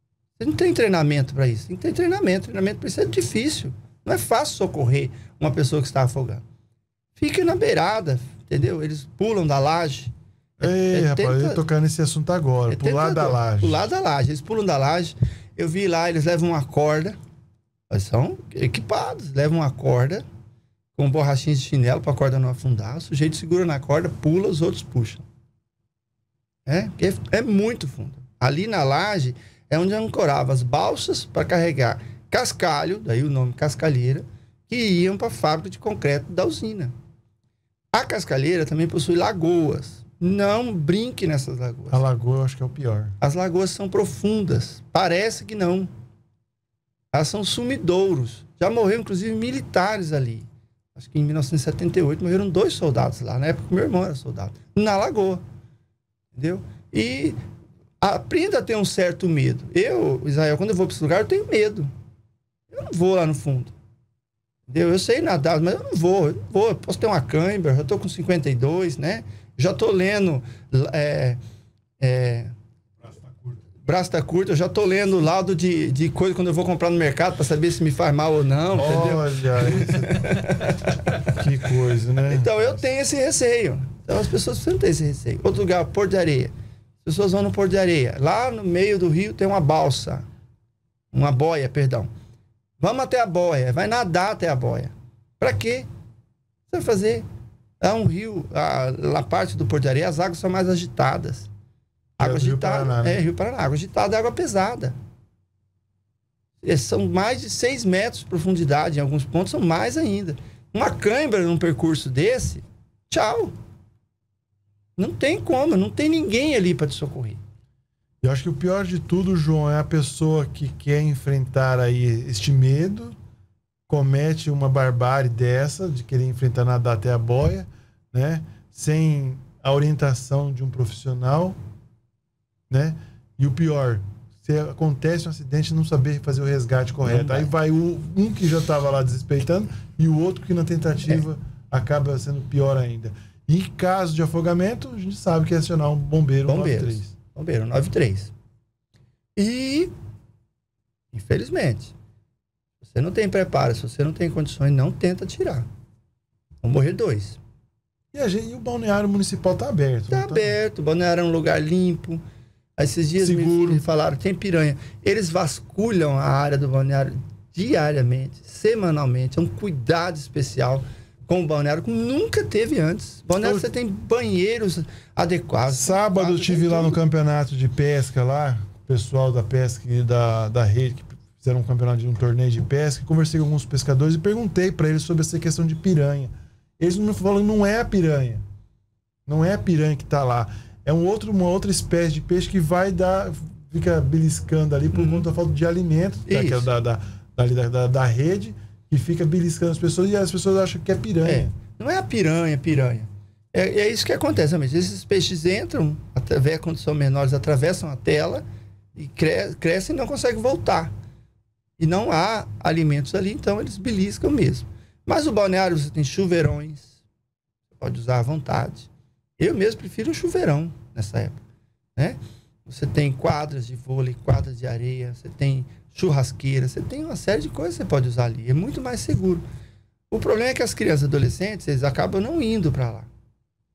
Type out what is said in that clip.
Você não tem treinamento para isso. Tem que ter treinamento. Treinamento para isso é difícil. Não é fácil socorrer uma pessoa que está afogando. Fique na beirada, entendeu? Eles pulam da laje. É, Ei, é, rapaz, tenta, eu ia tocar nesse assunto agora. É pular da laje. Pular da laje. Eles pulam da laje. Eu vi lá, eles levam uma corda. Eles são equipados, levam uma corda com borrachinhas de chinelo para a corda não afundar. O sujeito segura na corda, pula, os outros puxam. É, é, é muito fundo. Ali na laje é onde ancorava as balsas para carregar cascalho, daí o nome cascalheira, que iam para a fábrica de concreto da usina. A cascalheira também possui lagoas. Não brinque nessas lagoas. A lagoa eu acho que é o pior. As lagoas são profundas. Parece que não. Elas são sumidouros. Já morreram, inclusive, militares ali. Acho que em 1978 morreram dois soldados lá. Na época, meu irmão era soldado. Na lagoa. Entendeu? E aprenda a ter um certo medo. Eu, Israel, quando eu vou para esse lugar, eu tenho medo. Eu não vou lá no fundo. Entendeu? Eu sei nadar, mas eu não vou. Eu não vou. Eu posso ter uma câimbra, eu tô com 52, né? Já tô lendo. É, é, braço tá curto, eu já tô lendo laudo de, de coisa quando eu vou comprar no mercado para saber se me faz mal ou não. Olha, que coisa, né? Então eu tenho esse receio. Então as pessoas precisam ter esse receio. Outro lugar, Porto de Areia. As pessoas vão no Porto de Areia. Lá no meio do rio tem uma balsa. Uma boia, perdão. Vamos até a boia, vai nadar até a boia. Para quê? Você vai fazer. É um rio, a, na parte do Porto de Areia, as águas são mais agitadas. É água é agitada. Paraná, né? É, Rio Paraná. Água agitada é água pesada. são mais de 6 metros de profundidade, em alguns pontos são mais ainda. Uma câimbra num percurso desse, tchau. Não tem como, não tem ninguém ali para te socorrer. Eu acho que o pior de tudo, João, é a pessoa que quer enfrentar aí este medo, comete uma barbárie dessa, de querer enfrentar nadar até a boia, né? Sem a orientação de um profissional, né? E o pior, se acontece um acidente não saber fazer o resgate correto. Aí vai o, um que já estava lá desrespeitando e o outro que na tentativa é. acaba sendo pior ainda. E em caso de afogamento, a gente sabe que é acionar um bombeiro Bombeiros. 93. Bombeiro 93. E, infelizmente, você não tem preparo, se você não tem condições, não tenta tirar. Vão morrer dois. E, a gente, e o balneário municipal está aberto? Está tá? aberto. O balneário é um lugar limpo. Esses dias Seguro. me falaram, tem piranha. Eles vasculham a área do balneário diariamente, semanalmente. É um cuidado especial com o balneário como nunca teve antes. Balneário você tem banheiros adequados. Sábado eu estive lá no campeonato de pesca lá, o pessoal da pesca e da, da rede que fizeram um campeonato de um torneio de pesca, conversei com alguns pescadores e perguntei para eles sobre essa questão de piranha. Eles me falaram não é a piranha. Não é a piranha que está lá. É um outro, uma outra espécie de peixe que vai dar, fica beliscando ali por uhum. conta da falta de alimento da, da, da, da, da rede que fica beliscando as pessoas e as pessoas acham que é piranha. É. Não é a piranha, piranha. É, é isso que acontece, realmente. Esses peixes entram, através, quando são menores, atravessam a tela e cre crescem e não conseguem voltar. E não há alimentos ali, então eles beliscam mesmo. Mas o balneário você tem chuveirões, pode usar à vontade. Eu mesmo prefiro um chuveirão nessa época, né? Você tem quadras de vôlei, quadras de areia, você tem churrasqueira, você tem uma série de coisas que você pode usar ali. É muito mais seguro. O problema é que as crianças e adolescentes, eles acabam não indo para lá,